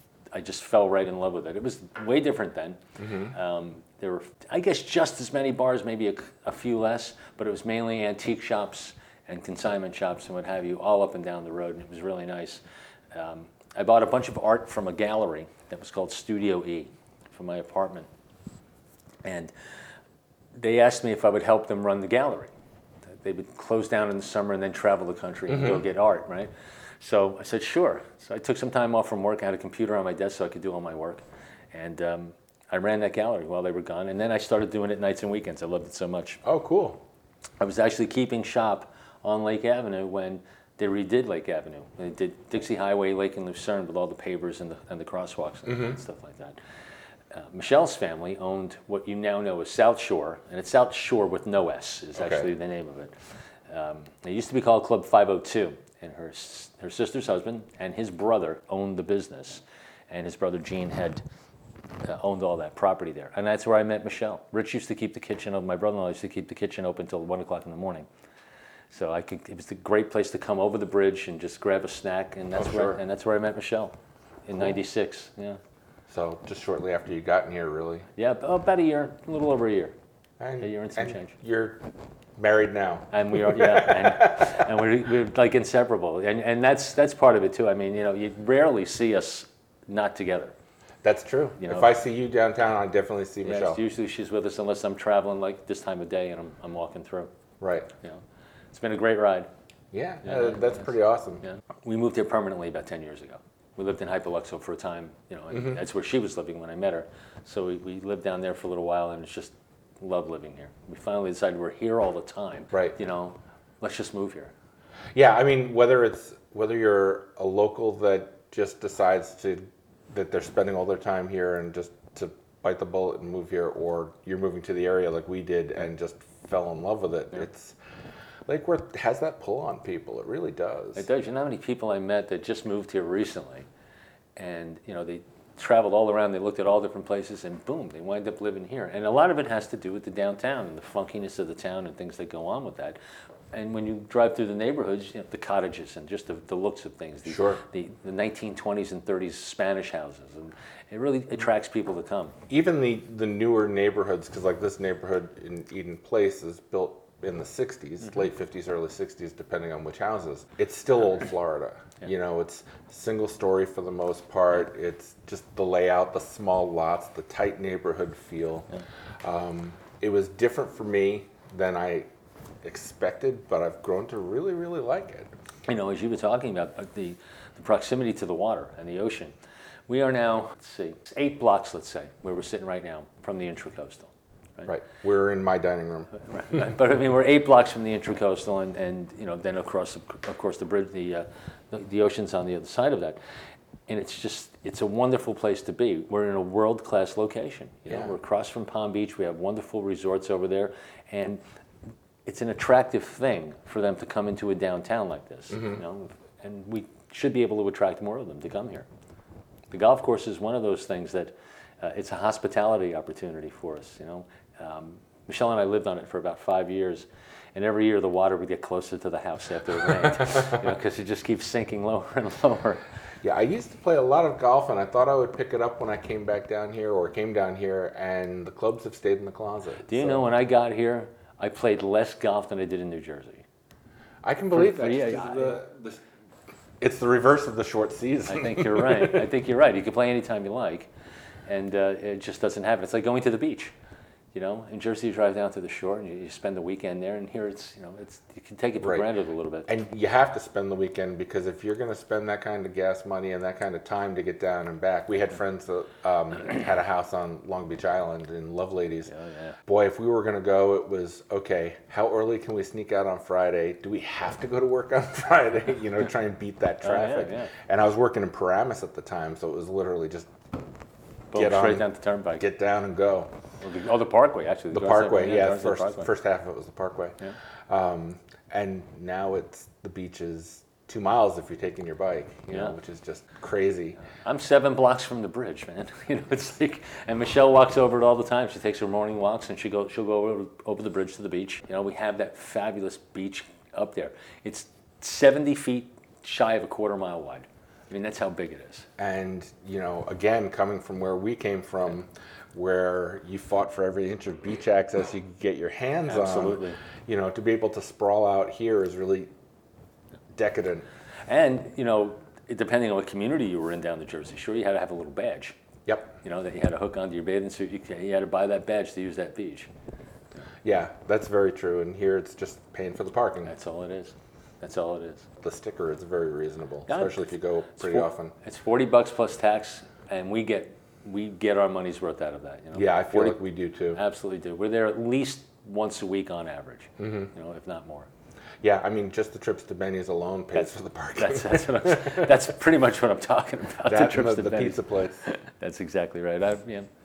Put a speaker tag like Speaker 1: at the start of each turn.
Speaker 1: I just fell right in love with it. It was way different then. Um, there were, I guess, just as many bars, maybe a, a few less, but it was mainly antique shops and consignment shops and what have you, all up and down the road, and it was really nice. Um, I bought a bunch of art from a gallery that was called Studio E for my apartment, and they asked me if I would help them run the gallery. They would close down in the summer and then travel the country and go get art, right? So I said, sure. So I took some time off from work. I had a computer on my desk so I could do all my work. And um, I ran that gallery while they were gone. And then I started doing it nights and weekends. I loved it so much.
Speaker 2: Oh, cool.
Speaker 1: I was actually keeping shop on Lake Avenue when they redid Lake Avenue. They did Dixie Highway, Lake and Lucerne with all the pavers and the, and the crosswalks and, and stuff like that. Uh, Michelle's family owned what you now know as South Shore, and it's South Shore with no S is
Speaker 2: Okay.
Speaker 1: actually the name of it. Um, it used to be called Club 502, and her, her sister's husband and his brother owned the business, and his brother Gene had uh, owned all that property there. And that's where I met Michelle. Rich used to keep the kitchen open. My brother-in-law used to keep the kitchen open until one o'clock in the morning. So I could, it was a great place to come over the bridge and just grab a snack, and that's
Speaker 2: Oh,
Speaker 1: where and that's where I met Michelle in '96. Yeah,
Speaker 2: So just shortly after you got in here, really.
Speaker 1: yeah, ab- about a year, a little over a year,
Speaker 2: And,
Speaker 1: A year and some change.
Speaker 2: You're married now.
Speaker 1: and we are yeah, and, and we're, we're like inseparable, and and that's that's part of it too. I mean, you know, you rarely see us not together.
Speaker 2: That's true.
Speaker 1: You
Speaker 2: if
Speaker 1: know-
Speaker 2: I see you downtown, I definitely see
Speaker 1: Yeah,
Speaker 2: Michelle.
Speaker 1: usually she's with us unless I'm traveling like this time of day and I'm, I'm walking through.
Speaker 2: Right.
Speaker 1: You know, it's been a great ride.
Speaker 2: Yeah,
Speaker 1: Yeah,
Speaker 2: uh, that's pretty awesome.
Speaker 1: Yeah, we moved here permanently about 10 years ago. We lived in Hypoluxo for a time, you know, and mm-hmm. that's where she was living when I met her. So we, we lived down there for a little while and it's just love living here. We finally decided we're here all the time.
Speaker 2: Right.
Speaker 1: You know, let's just move here.
Speaker 2: Yeah, I mean, whether it's whether you're a local that just decides to that they're spending all their time here and just to bite the bullet and move here, or you're moving to the area like we did and just fell in love with it. It's Lake Worth has that pull on people. It really does.
Speaker 1: It does. You know how many people I met that just moved here recently, and you know they traveled all around. They looked at all different places, and boom, they wind up living here. And a lot of it has to do with the downtown and the funkiness of the town and things that go on with that. And when you drive through the neighborhoods, you know, the cottages and just the, the looks of things. The,
Speaker 2: Sure.
Speaker 1: The, the 1920s and 30s Spanish houses, and it really attracts people to come.
Speaker 2: Even the the newer neighborhoods, because like this neighborhood in Eden Place is built in the 60s,
Speaker 1: Mm-hmm.
Speaker 2: late 50s, early 60s, depending on which houses. It's still old Florida. You know, it's single story for the most part. It's just the layout, the small lots, the tight neighborhood feel. Um, it was different for me than I expected, but I've grown to really, really like it.
Speaker 1: you know, as you were talking about uh, the, the proximity to the water and the ocean, we are now, let's see, eight blocks, let's say, where we're sitting right now from the intracoastal.
Speaker 2: Right. We're in my dining room.
Speaker 1: Right. but I mean, we're eight blocks from the intracoastal, and, and you know, then across, of course, the bridge, the, uh, the the ocean's on the other side of that, and it's just, it's a wonderful place to be. We're in a world-class location. You know,
Speaker 2: Yeah.
Speaker 1: we're across from Palm Beach. We have wonderful resorts over there, and it's an attractive thing for them to come into a downtown like this. You know, and we should be able to attract more of them to come here. The golf course is one of those things that uh, it's a hospitality opportunity for us. You know, um, Michelle and I lived on it for about five years, and every year the water would get closer to the house after it rained, you know, because it just keeps sinking lower and lower.
Speaker 2: Yeah, I used to play a lot of golf, and I thought I would pick it up when I came back down here, or came down here, and the clubs have stayed in the closet.
Speaker 1: Do you
Speaker 2: So
Speaker 1: know when I got here, I played less golf than I did in New Jersey.
Speaker 2: I can believe
Speaker 1: for-
Speaker 2: that.
Speaker 1: yeah,
Speaker 2: because the, the, it's the reverse of the short season.
Speaker 1: I think you're right. I think you're right. You can play anytime you like, and uh, it just doesn't happen. It's like going to the beach. You know, in Jersey, you drive down to the shore and you, you spend the weekend there, and here it's you know it's you can take it for
Speaker 2: Right.
Speaker 1: granted a little bit.
Speaker 2: and you have to spend the weekend because if you're going to spend that kind of gas money and that kind of time to get down and back, we had friends that um, had a house on Long Beach Island in Loveladies.
Speaker 1: Oh, yeah.
Speaker 2: Boy, if we were going to go, it was okay. How early can we sneak out on Friday? Do we have to go to work on Friday? You know, try and beat that
Speaker 1: Oh, yeah,
Speaker 2: traffic.
Speaker 1: yeah.
Speaker 2: And I was working in Paramus at the time, so it was literally just
Speaker 1: Boom,
Speaker 2: get
Speaker 1: straight
Speaker 2: on-
Speaker 1: down the turnpike.
Speaker 2: get down and go.
Speaker 1: oh, the, oh, the Parkway actually.
Speaker 2: The
Speaker 1: Garza-
Speaker 2: Parkway, yeah, first
Speaker 1: Parkway.
Speaker 2: first half of it was the Parkway.
Speaker 1: Yeah.
Speaker 2: Um, and now it's the beach is two miles if you're taking your bike, you
Speaker 1: Yeah.
Speaker 2: know, which is just crazy.
Speaker 1: I'm seven blocks from the bridge, man. You know, it's like, and Michelle walks over it all the time. She takes her morning walks, and she go, she'll go over, over the bridge to the beach. You know, we have that fabulous beach up there. It's 70 feet shy of a quarter mile wide. I mean, that's how big it is.
Speaker 2: And, you know, again, coming from where we came from, where you fought for every inch of beach access you could get your hands
Speaker 1: Absolutely.
Speaker 2: on, you know, to be able to sprawl out here is really decadent.
Speaker 1: And, you know, depending on what community you were in down the Jersey Shore, you had to have a little badge,
Speaker 2: Yep.
Speaker 1: you know, that you had to hook onto your bathing suit. You, you had to buy that badge to use that beach.
Speaker 2: Yeah, that's very true. And here it's just paying for the parking.
Speaker 1: That's all it is. That's all it is.
Speaker 2: The sticker is very reasonable,
Speaker 1: Yeah.
Speaker 2: especially if you go
Speaker 1: It's
Speaker 2: pretty
Speaker 1: four-
Speaker 2: often.
Speaker 1: It's 40 bucks plus tax, and we get we get our money's worth out of that. You know?
Speaker 2: Yeah, I feel
Speaker 1: 40
Speaker 2: like we do too.
Speaker 1: absolutely do. We're there at least once a week on average,
Speaker 2: Mm-hmm.
Speaker 1: you know, if not more.
Speaker 2: Yeah, I mean, just the trips to Benny's alone pays for the parking.
Speaker 1: That's that's, what I'm, that's pretty much what I'm talking about.
Speaker 2: that
Speaker 1: the
Speaker 2: and
Speaker 1: trips
Speaker 2: the,
Speaker 1: to
Speaker 2: the
Speaker 1: Benny's.
Speaker 2: pizza place.
Speaker 1: That's exactly right. I, yeah.